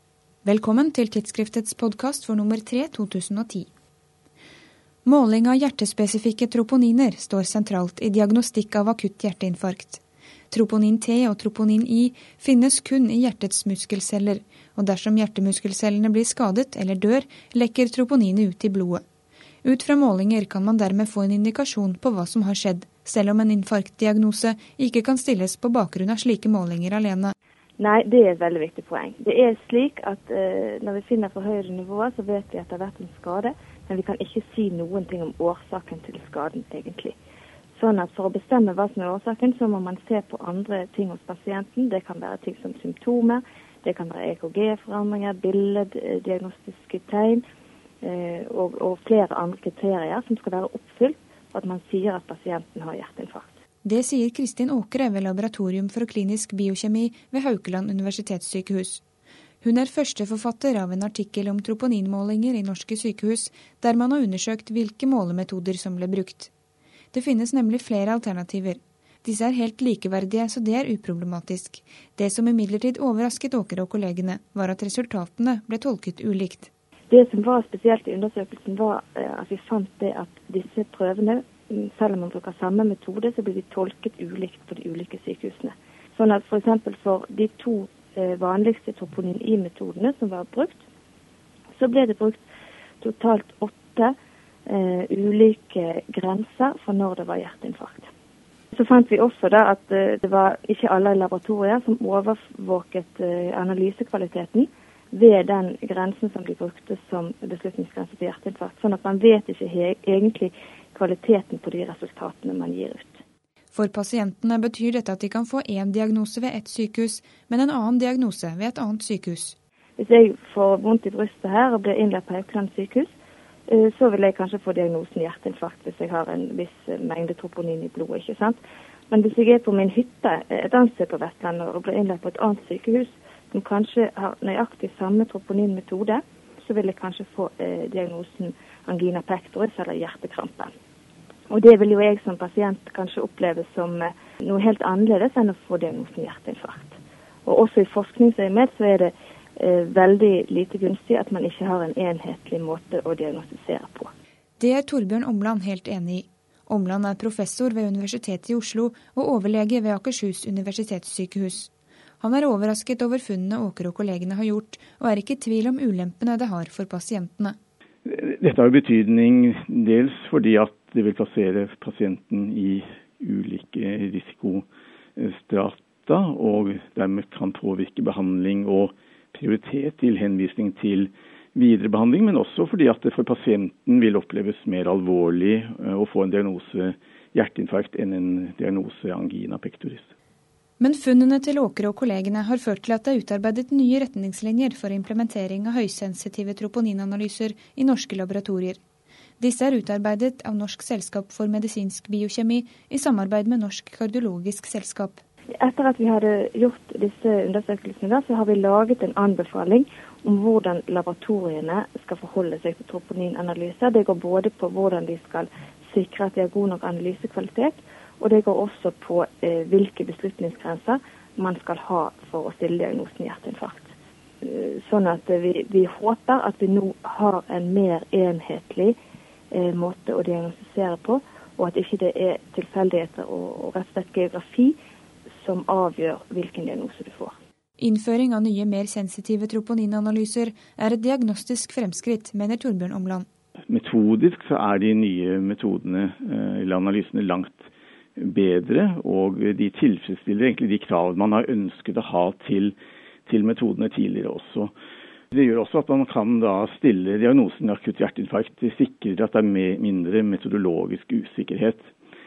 Velkommen til tidsskriftets podkast for nummer 3 2010. Måling av hjertespesifikke troponiner står sentralt i diagnostikk av akutt hjerteinfarkt. Troponin T og troponin I finnes kun i hjertets muskelceller, og dersom hjertemuskelcellene blir skadet eller dør, lekker troponinet ut i blodet. Ut fra målinger kan man dermed få en indikasjon på hva som har skjedd, selv om en infarktdiagnose ikke kan stilles på bakgrunn av slike målinger alene. Nei, det er et veldig viktig poeng. Det er slik at eh, Når vi finner for høyere nivåer, så vet vi at det har vært en skade, men vi kan ikke si noen ting om årsaken til skaden, egentlig. Sånn at For å bestemme hva som er årsaken, så må man se på andre ting hos pasienten. Det kan være ting som symptomer, det kan være EKG-forandringer, billeddiagnostiske tegn. Eh, og, og, flere andre kriterier som skal være oppfylt for at man sier at pasienten har hjerteinfarkt. Det sier Kristin Åkre ved Laboratorium for klinisk biokjemi ved Haukeland universitetssykehus. Hun er førsteforfatter av en artikkel om troponinmålinger i norske sykehus, der man har undersøkt hvilke målemetoder som ble brukt. Det finnes nemlig flere alternativer. Disse er helt likeverdige, så det er uproblematisk. Det som imidlertid overrasket Åkre og kollegene, var at resultatene ble tolket ulikt. Det som var spesielt i undersøkelsen, var eh, at vi fant det at disse prøvene, mm, selv om man bruker samme metode, så blir de tolket ulikt på de ulike sykehusene. Sånn at f.eks. For, for de to eh, vanligste troponin I-metodene som var brukt, så ble det brukt totalt åtte eh, ulike grenser for når det var hjerteinfarkt. Så fant vi også da at eh, det var ikke alle laboratorier som overvåket eh, analysekvaliteten ved den grensen som de brukte som beslutningsgrense for hjerteinfarkt. Sånn at man vet ikke egentlig kvaliteten på de resultatene man gir ut. For pasientene betyr dette at de kan få én diagnose ved ett sykehus, men en annen diagnose ved et annet sykehus. Hvis jeg får vondt i brystet her og blir innlagt på Haukeland sykehus, eh, så vil jeg kanskje få diagnosen hjerteinfarkt hvis jeg har en viss mengde troponin i blodet. ikke sant? Men hvis jeg er på min hytte et annet sted på Vestlandet og blir innlagt på et annet sykehus, som kanskje har nøyaktig samme troponinmetode, så vil jeg kanskje få eh, diagnosen angina pectoris eller hjertekrampe. Og Det vil jo jeg som pasient kanskje oppleve som eh, noe helt annerledes enn å få diagnosen hjerteinfarkt. Og Også i forskningsøyemed så er det eh, veldig lite gunstig at man ikke har en enhetlig måte å diagnostisere på. Det er Torbjørn Omland helt enig i. Omland er professor ved Universitetet i Oslo og overlege ved Akershus universitetssykehus. Han er overrasket over funnene Åker og kollegene har gjort, og er ikke i tvil om ulempene det har for pasientene. Dette har betydning dels fordi at det vil plassere pasienten i ulike risikostrata, og dermed kan påvirke behandling og prioritet til henvisning til videre behandling, men også fordi at det for pasienten vil oppleves mer alvorlig eh, å få en diagnose hjerteinfarkt enn en diagnose angina pectoris. Men funnene til Åkre og kollegene har ført til at det er utarbeidet nye retningslinjer for implementering av høysensitive troponinanalyser i norske laboratorier. Disse er utarbeidet av Norsk selskap for medisinsk biokjemi i samarbeid med Norsk kardiologisk selskap. Etter at vi hadde gjort disse undersøkelsene, så har vi laget en anbefaling om hvordan laboratoriene skal forholde seg til troponinanalyser. Det går både på hvordan de skal sikre at de har god nok analysekvalitet, og det går også på eh, hvilke beslutningsgrenser man skal ha for å stille diagnosen hjerteinfarkt. Eh, sånn at vi, vi, håper at vi nå har en mer enhetlig eh, måte å diagnostisere på, og at ikke det er tilfeldigheter og, og rett og slett geografi som avgjør hvilken diagnose du får. Innføring av nye, mer sensitive troponinanalyser er et diagnostisk fremskritt, mener Torbjørn Omland. Metodisk så er de nye metodene eh, eller analysene langt bedre, og de tilfredsstiller egentlig de kravene man har ønsket å ha til, til, metodene tidligere også. Det gjør også at man kan da stille diagnosen akutt hjerteinfarkt. Det sikrer at det er mindre metodologisk usikkerhet.